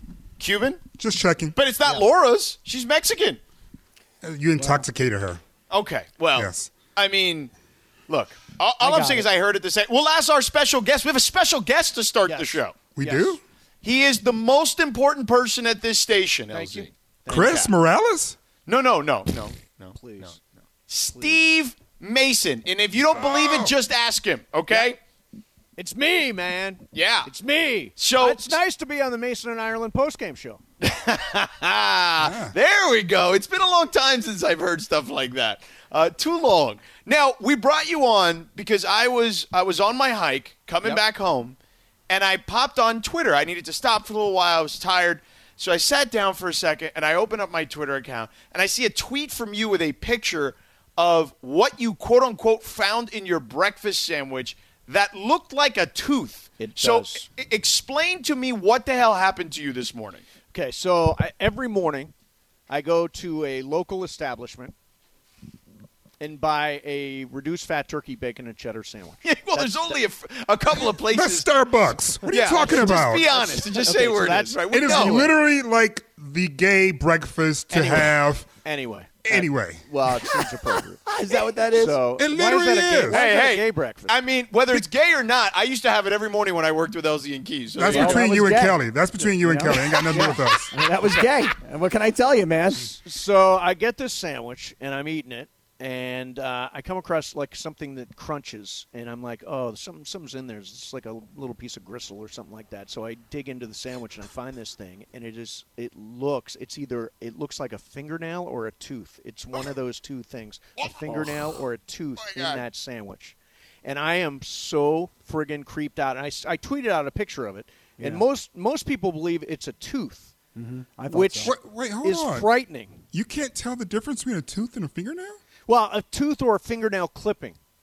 Cuban? Just checking. But it's not Laura's. She's Mexican. You intoxicated her. Okay. Well, Yes. I mean, look, all, all I I'm got saying it. is I heard it the same. Well, that's our special guest. We have a special guest to start the Yes. show. We Yes. do. He is the most important person at this station, Thank LZ. you. Chris Morales. No, no, no, no, no. Please. Steve Mason. And if you don't believe it, just ask him, okay? It's me, man. Yeah. It's me. Uh, So- it's nice to be on the Mason and Ireland postgame show. Ah, there we go. It's been a long time since I've heard stuff like that. Uh, too long. Now we brought you on because I was I was on my hike coming Yep. back home, and I popped on Twitter. I needed to stop for a little while. I was tired, so I sat down for a second and I opened up my Twitter account and I see a tweet from you with a picture of what you quote unquote found in your breakfast sandwich that looked like a tooth. It so does. e- explain to me what the hell happened to you this morning. Okay, so I, every morning I go to a local establishment and buy a reduced fat turkey bacon and cheddar sandwich. Yeah, well, there's only a, f- a couple of places. That's Starbucks. What are Yeah, you talking about? Just be honest and just Okay, say so where it that's- is. Right? We It is know. literally like the gay breakfast to Anyway. have Anyway. anyway. Well, it seems appropriate. Is that what that is? So why It is literally that a gay, is. why Hey, that a hey. gay breakfast? I mean, whether it's gay or not, I used to have it every morning when I worked with Elsie and Keys. So That's yeah. what- between that you was and gay. Kelly. That's between you and Kelly. Ain't got nothing to do with us. I mean, that was gay. And what can I tell you, man? so I get this sandwich and I'm eating it, and uh, I come across like something that crunches, and I'm like, oh, something, something's in there. It's like a little piece of gristle or something like that. So I dig into the sandwich and I find this thing, and it is, it looks, it's either it looks like a fingernail or a tooth. It's one of those two things, a fingernail or a tooth in that sandwich. And I am so friggin' creeped out. And I, s- I tweeted out a picture of it, and Yeah. most most people believe it's a tooth, I thought which so. Wait, wait, hold is on. frightening. You can't tell the difference between a tooth and a fingernail? Well, a tooth or a fingernail clipping.